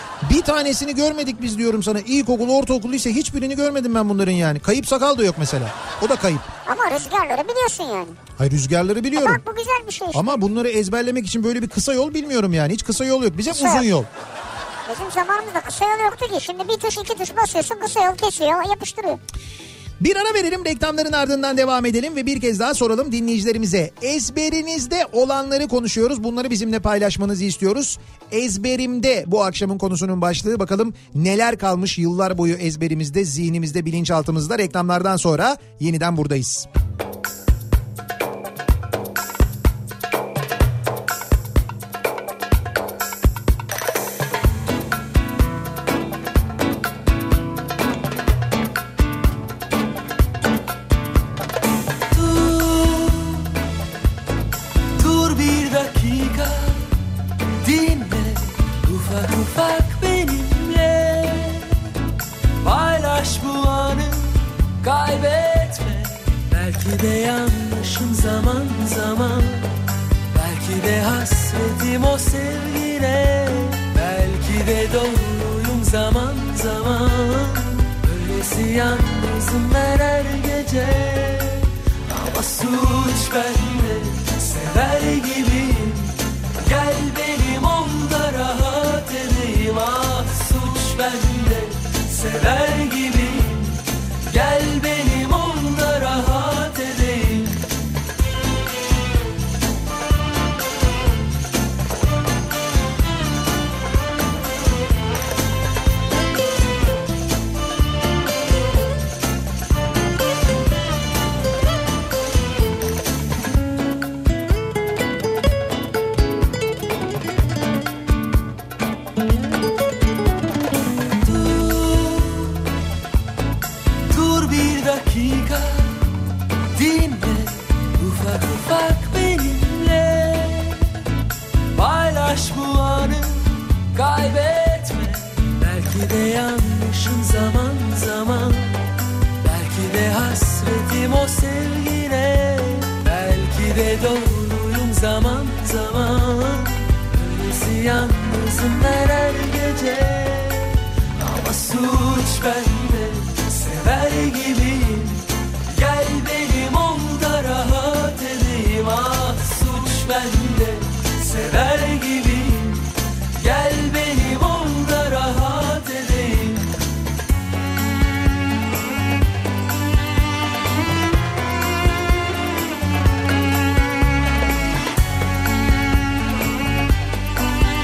Bir tanesini görmedik biz diyorum sana. İlkokul, ortaokul, lise hiçbirini görmedim ben bunların yani. Kayıp sakal da yok mesela. O da kayıp. Ama rüzgarları biliyorsun yani. Hayır rüzgarları biliyorum. Bak bu güzel bir şey işte. Ama bunları ezberlemek için böyle bir kısa yol bilmiyorum yani. Hiç kısa yol yok. Bize Kısa uzun yol. yol. Bizim zamanımızda kısa yol yoktu ki. Şimdi bir tuş iki tuş basıyorsun kısa yol kesiyor yapıştırıyor. Bir ara verelim reklamların ardından devam edelim ve bir kez daha soralım dinleyicilerimize. Ezberinizde olanları konuşuyoruz. Bunları bizimle paylaşmanızı istiyoruz. Ezberimde bu akşamın konusunun başlığı bakalım neler kalmış yıllar boyu ezberimizde, zihnimizde, bilinçaltımızda reklamlardan sonra yeniden buradayız. Dur, dur bir dakika dinle ufak ufak benimle paylaş bu anı kaybetme belki de yanlışım zaman zaman belki de hasretim o sevgine belki de doğruyum zaman zaman öylesi yalnızım ben her gece ama suç bende Sever gibiyim Gel benim onda rahat edeyim Ah suç bende Sever gibiyim Gel benim onda rahat edeyim Dur, dur bir dakika dinle ufak ufak benimle paylaş bu anı kaybetme belki de yanlışım zaman zaman belki de hasretim o sevgine belki de doğruyum zaman zaman öylesi yalnızım ben her gece ama suç bende Sever gibiyim Gel benim onda rahat edeyim Ah suç bende Sever gibiyim Gel benim onda rahat edeyim